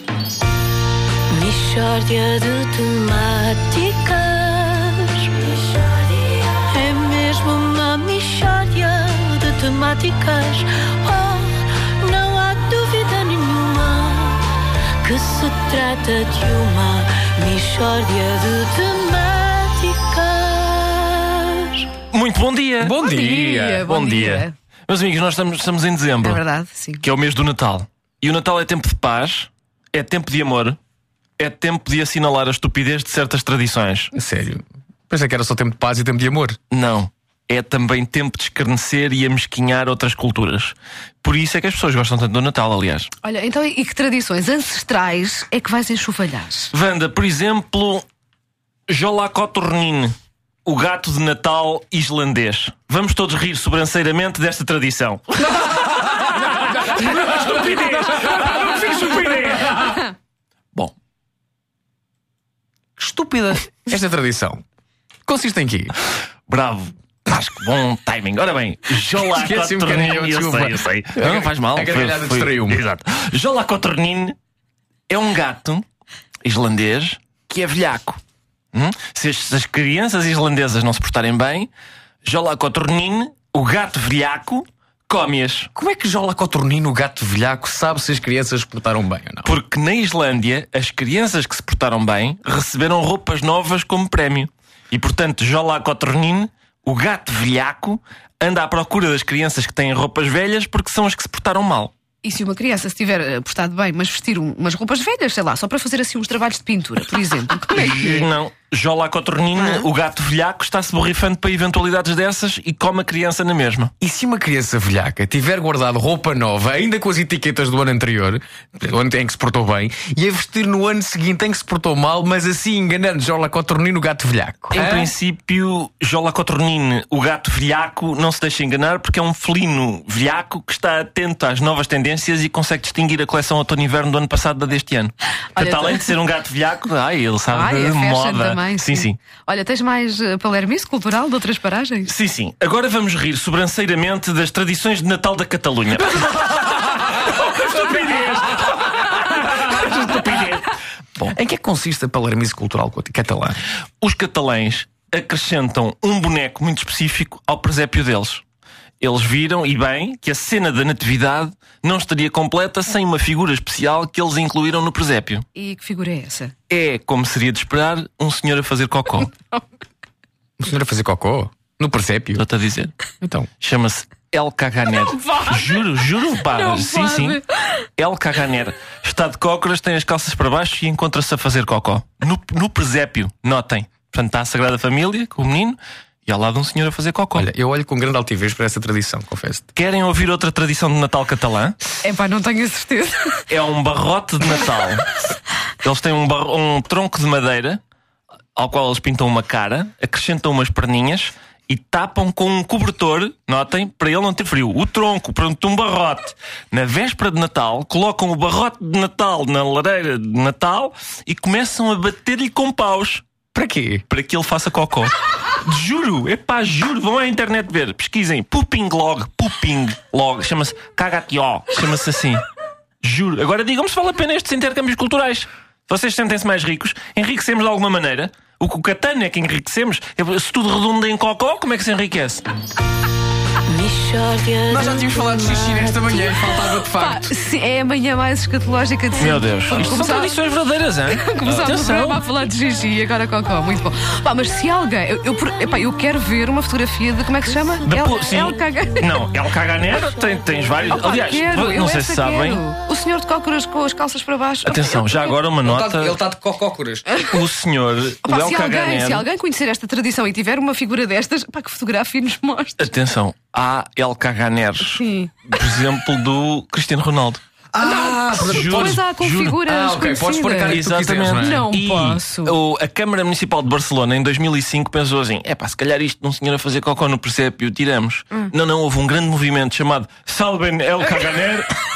Mistória de temáticas. É mesmo uma mistória de temáticas. Oh, não há dúvida nenhuma que se trata de uma mistória de temáticas. Muito bom dia! Bom Bom dia. dia, bom dia. Meus amigos, nós estamos, estamos em dezembro, É verdade, sim. que é o mês do Natal. E o Natal é tempo de paz, é tempo de amor, é tempo de assinalar a estupidez de certas tradições. A Sério. Pensei que era só tempo de paz e tempo de amor. Não. É também tempo de escarnecer e amesquinhar outras culturas. Por isso é que as pessoas gostam tanto do Natal, aliás. Olha, então e que tradições ancestrais é que vais enxovalhar? Vanda, por exemplo, Jolacotornin, o gato de Natal islandês. Vamos todos rir sobranceiramente desta tradição. Estupidez! Não fiz estupidez! Bom. Que Estúpida. Esta tradição consiste em quê? Bravo. Acho que bom timing. Ora bem, Esqueci um Jolacotornin. bocadinho, eu desculpa. sei, eu sei. Não, não faz mal. A gargalhada Foi- foi- distraiu-me. Exato. Jolacotornin é um gato islandês que é velhaco. Hum? Se, as, se as crianças islandesas não se portarem bem, Jolacotornin, o gato velhaco, come-as. Como é que Jola Cotornino, o gato velhaco, sabe se as crianças se portaram bem ou não? Porque na Islândia, as crianças que se portaram bem receberam roupas novas como prémio. E portanto, Jolacotornin, o gato velhaco, anda à procura das crianças que têm roupas velhas porque são as que se portaram mal. E se uma criança se tiver eh, portado bem, mas vestir um- umas roupas velhas, sei lá, só para fazer assim uns trabalhos de pintura, por exemplo, como é que é? Não, Jolacotornin, o gato velhaco, está-se borrifando para eventualidades dessas e come a criança na mesma. E se uma criança velhaca tiver guardado roupa nova, ainda com as etiquetas do ano anterior, do ano em que se portou bem, e a vestir no ano seguinte em que se portou mal, mas assim enganando Jola Cotornino, o gato velhaco? Em É? Hã? princípio, Jolacotornin, o gato velhaco, não se deixa enganar porque é um felino velhaco que está atento às novas tendências e consegue distinguir a coleção outono-inverno do ano passado da deste ano. Portanto, tá- além de ser um gato velhaco, ai, ele sabe Ai, de é fashion moda. também. sim, sim. Olha, tens mais eh, palermice cultural de outras paragens? Sim, sim. Agora vamos rir sobranceiramente das tradições de Natal da Catalunha. Estupidez! Estupidez! Bom, em que é que consiste a palermice cultural catalã? os catalães acrescentam um boneco muito específico ao presépio deles. Eles viram, e bem, que a cena da Natividade não estaria completa sem uma figura especial que eles incluíram no presépio. E que figura é essa? É, como seria de esperar, um senhor a fazer cocó. O senhor a fazer cocô? No presépio? Estou-te a dizer. Então. Chama-se El Caganer. Juro, juro, pá. Não sim, vale. sim. El Caganer. Está de cócoras, tem as calças para baixo e encontra-se a fazer cocó. No, no presépio, notem. Portanto, está a Sagrada Família, com o menino, e ao lado um senhor a fazer cocó. Olha, eu olho com grande altivez para essa tradição, confesso-te. Querem ouvir outra tradição de Natal catalã? É pá, não tenho a certeza. É um barrote de Natal. Eles têm um, bar- um tronco de madeira ao qual eles pintam uma cara, acrescentam umas perninhas e tapam com um cobertor, notem, para ele não ter frio. O tronco, pronto, um barrote. Na véspera de Natal, colocam o barrote de Natal na lareira de Natal e começam a bater-lhe com paus Para quê? para que ele faça cocó. Juro, epá, juro, vão à internet ver, pesquisem, pooping log, pooping log, chama-se KHTO, chama-se assim. Juro. Agora digam-me se vale a pena estes intercâmbios culturais. Vocês sentem-se mais ricos, enriquecemos de alguma maneira. O que o catano é que enriquecemos. Se tudo redunda em cocó, como é que se enriquece? Mistória Nós já de tínhamos falado de xixi nesta manhã, faltava de Pá, facto. se é a manhã mais escatológica de sempre. Meu Deus, Vamos isto são começar- tradições verdadeiras, Começámos o hein? programa a Atenção. falar de Gigi e agora Cocó, muito bom. Pá, mas se alguém. Eu, eu, por- epá, eu quero ver uma fotografia de como é que se chama? Da El, po- sim. El Caga- Não, El Caganer, tem, tens vários. Pá, Aliás, quero, eu não sei essa se sabem. quero. O senhor de cócoras com as calças para baixo. Atenção, já agora uma nota. tá de cocócoras. O senhor, Pá, o El se, alguém, Caganer. se alguém conhecer esta tradição e tiver uma figura destas, pá, que fotografia nos mostra. Atenção, há El Caganeres, Sim. por exemplo, do Cristiano Ronaldo. Ah, juro. Pois há com juro. figuras. Ah, ok, podes pôr a cara conhecidas. que tu quiseres, não é? Não e posso. o- a Câmara Municipal de Barcelona, em 2005, pensou assim: é pá, se calhar isto de um senhor a fazer cocó Hum. no presépio, tiramos. Não, não, houve um grande movimento chamado Salven El Caganer.